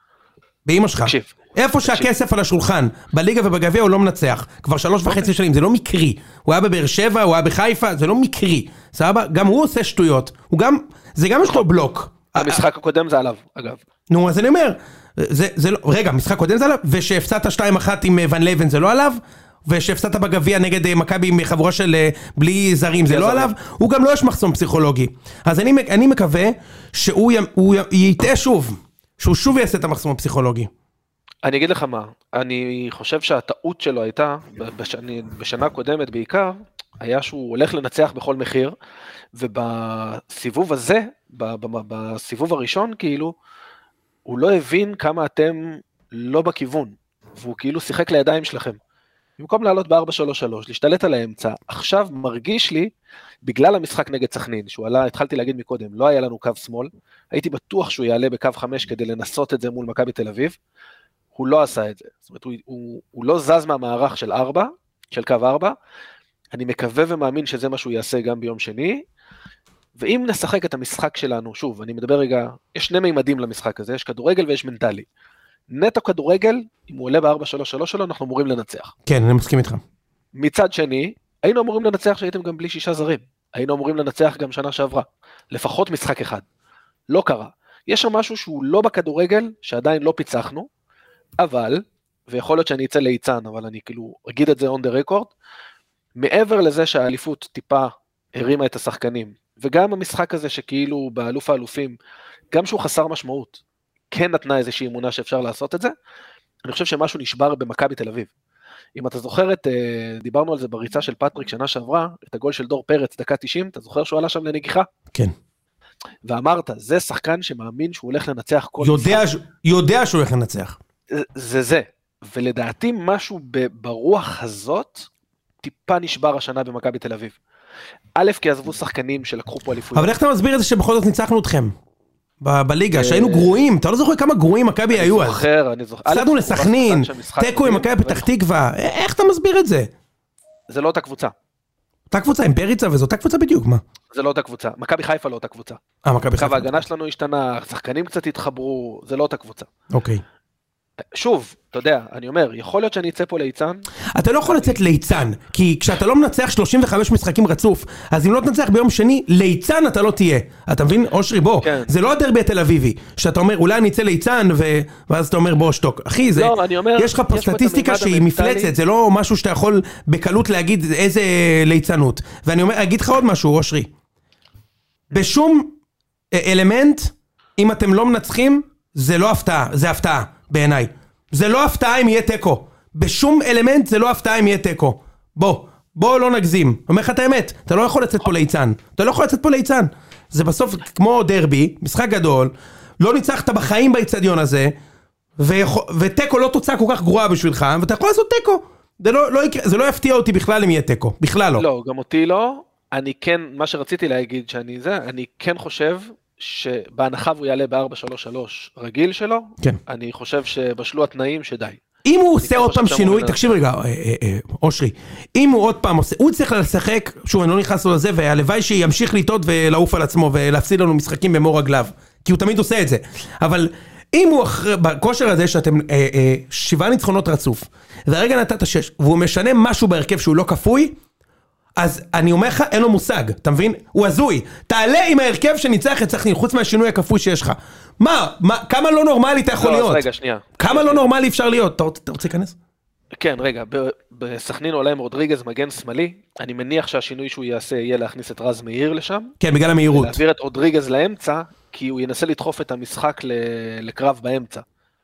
באימא שלך. תקשיב, איפה שהכסף על השולחן, בליגה ובגביע הוא לא מנצח. כבר שלוש אוקיי. וחצי שנים, זה לא מקרי. הוא היה בבאר שבע, הוא היה בחיפה, זה לא מקרי. סבבה? גם הוא עושה שטויות. הוא גם... זה גם יש לו בלוק. המשחק הקודם זה עליו, אגב. נו, אז אני אומר, זה, זה לא... רגע, משחק קודם זה עליו? ושהפסדת 2-1 עם אה, ון לבן זה לא עליו? ושהפסדת בגביע נגד אה, מכבי עם חבורה של אה, בלי זרים זה לא זרים. עליו? הוא גם לא יש מחסום פסיכולוגי. אז אני, מק- אני מקווה שהוא י, הוא י, יטעה שוב. שהוא שוב יעשה את המחסום הפסיכולוגי. אני אגיד לך מה, אני חושב שהטעות שלו הייתה, בשני, בשנה קודמת בעיקר, היה שהוא הולך לנצח בכל מחיר, ובסיבוב הזה, ב- ב- בסיבוב הראשון כאילו, הוא לא הבין כמה אתם לא בכיוון, והוא כאילו שיחק לידיים שלכם. במקום לעלות ב-4-3-3, להשתלט על האמצע, עכשיו מרגיש לי, בגלל המשחק נגד סכנין, שהוא עלה, התחלתי להגיד מקודם, לא היה לנו קו שמאל, הייתי בטוח שהוא יעלה בקו 5 כדי לנסות את זה מול מכבי תל אביב, הוא לא עשה את זה. זאת אומרת, הוא, הוא, הוא לא זז מהמערך של 4, של קו 4. אני מקווה ומאמין שזה מה שהוא יעשה גם ביום שני. ואם נשחק את המשחק שלנו, שוב, אני מדבר רגע, יש שני מימדים למשחק הזה, יש כדורגל ויש מנטלי. נטו כדורגל, אם הוא עולה ב-4-3-3 שלו, אנחנו אמורים לנצח. כן, אני מסכים איתך. מצד שני, היינו אמורים לנצח שהייתם גם בלי שישה זרים. היינו אמורים לנצח גם שנה שעברה. לפחות משחק אחד. לא קרה. יש שם משהו שהוא לא בכדורגל, שעדיין לא פיצחנו, אבל, ויכול להיות שאני אצא ליצן, אבל אני כאילו אגיד את זה on the record, מעבר לזה שהאליפות טיפה הרימה את השחקנים, וגם המשחק הזה שכאילו באלוף האלופים, גם שהוא חסר משמעות, כן נתנה איזושהי אמונה שאפשר לעשות את זה, אני חושב שמשהו נשבר במכבי תל אביב. אם אתה זוכר את, אה, דיברנו על זה בריצה של פטריק שנה שעברה, את הגול של דור פרץ, דקה 90, אתה זוכר שהוא עלה שם לנגיחה? כן. ואמרת, זה שחקן שמאמין שהוא הולך לנצח כל יודע ש- יודע שהוא הולך לנצח. זה זה. ולדעתי משהו ב- ברוח הזאת טיפה נשבר השנה במכבי תל אביב. א', כי עזבו שחקנים שלקחו פה אליפויות. אבל איך אתה מסביר את זה שבכל זאת ניצחנו אתכם? ב- בליגה, אה, שהיינו גרועים, אתה לא זוכר כמה גרועים מכבי היו אני אז. זוכר, אני זוכר. א', הפסדנו הוא לסכנין, שחקן שהמשחק תיקו עם מכבי אבל פתח תקווה, א- איך אתה מסביר את זה? זה לא אותה קבוצה. אותה קבוצה עם פריצה וזו אותה קבוצה בדיוק, מה? זה לא אותה קבוצה. מכבי חיפה לא אותה קבוצה. אה, מכבי קו חיפה. ההגנה שלנו השתנה, השחקנים קצת התחברו, זה לא אותה קבוצה. אוקיי. שוב, אתה יודע, אני אומר, יכול להיות שאני אצא פה ליצן, אתה לא יכול לצאת ליצן, כי כשאתה לא מנצח 35 משחקים רצוף, אז אם לא תנצח ביום שני, ליצן אתה לא תהיה. אתה מבין? אושרי, בוא. כן. זה לא הדרבי התל אביבי, שאתה אומר, אולי אני אצא ליצן, ו... ואז אתה אומר, בוא, שתוק. אחי, זה... לא, אני אומר, יש לך פה יש פה את סטטיסטיקה המימד שהיא המנטלי. מפלצת, זה לא משהו שאתה יכול בקלות להגיד איזה ליצנות. ואני אומר, אגיד לך עוד משהו, אושרי. בשום אה, אלמנט, אם אתם לא מנצחים, זה לא הפתעה, זה הפתעה, בעיניי. זה לא הפתעה אם יהיה תיקו. בשום אלמנט זה לא הפתעה אם יהיה תיקו. בוא, בוא לא נגזים. אומר לך את האמת, אתה לא יכול לצאת פה ליצן. אתה לא יכול לצאת פה ליצן. זה בסוף כמו דרבי, משחק גדול, לא ניצחת בחיים באיצטדיון הזה, ויכול- ותיקו לא תוצאה כל כך גרועה בשבילך, ואתה יכול לעשות תיקו. זה לא, לא יקרה, זה לא יפתיע אותי בכלל אם יהיה תיקו, בכלל לא. לא, גם אותי לא. אני כן, מה שרציתי להגיד שאני זה, אני כן חושב שבהנחה והוא יעלה ב-433 רגיל שלו, כן. אני חושב שבשלו התנאים שדי. אם הוא כן עושה עוד חושב פעם שאתה נכון. שינוי, מוריד את תקשיב רגע, אה, אה, אה, אושרי, אם הוא עוד פעם עושה, הוא צריך לשחק, שוב, אני לא נכנס לו לזה, והלוואי שימשיך לטעות ולעוף על עצמו ולהפסיד לנו משחקים במו רגליו, כי הוא תמיד עושה את זה. אבל אם הוא אחרי, בכושר הזה שאתם, אה, אה, שבעה ניצחונות רצוף, והרגע נתת שש, והוא משנה משהו בהרכב שהוא לא כפוי, אז אני אומר לך, אין לו מושג, אתה מבין? הוא הזוי. תעלה עם ההרכב שניצח את סכנין, חוץ מהשינוי הכפוי שיש לך. מה, מה, כמה לא נורמלי אתה יכול לא, אז להיות? רגע, שנייה. כמה לא נורמלי אפשר להיות? אתה רוצה אתה רוצה להיכנס? כן, רגע, ב- בסכנין עולה עם רודריגז מגן שמאלי, אני מניח שהשינוי שהוא יעשה יהיה להכניס את רז מאיר לשם, כן, בגלל המהירות. להעביר את רודריגז לאמצע, כי הוא ינסה לדחוף את המשחק ל- לקרב באמצע.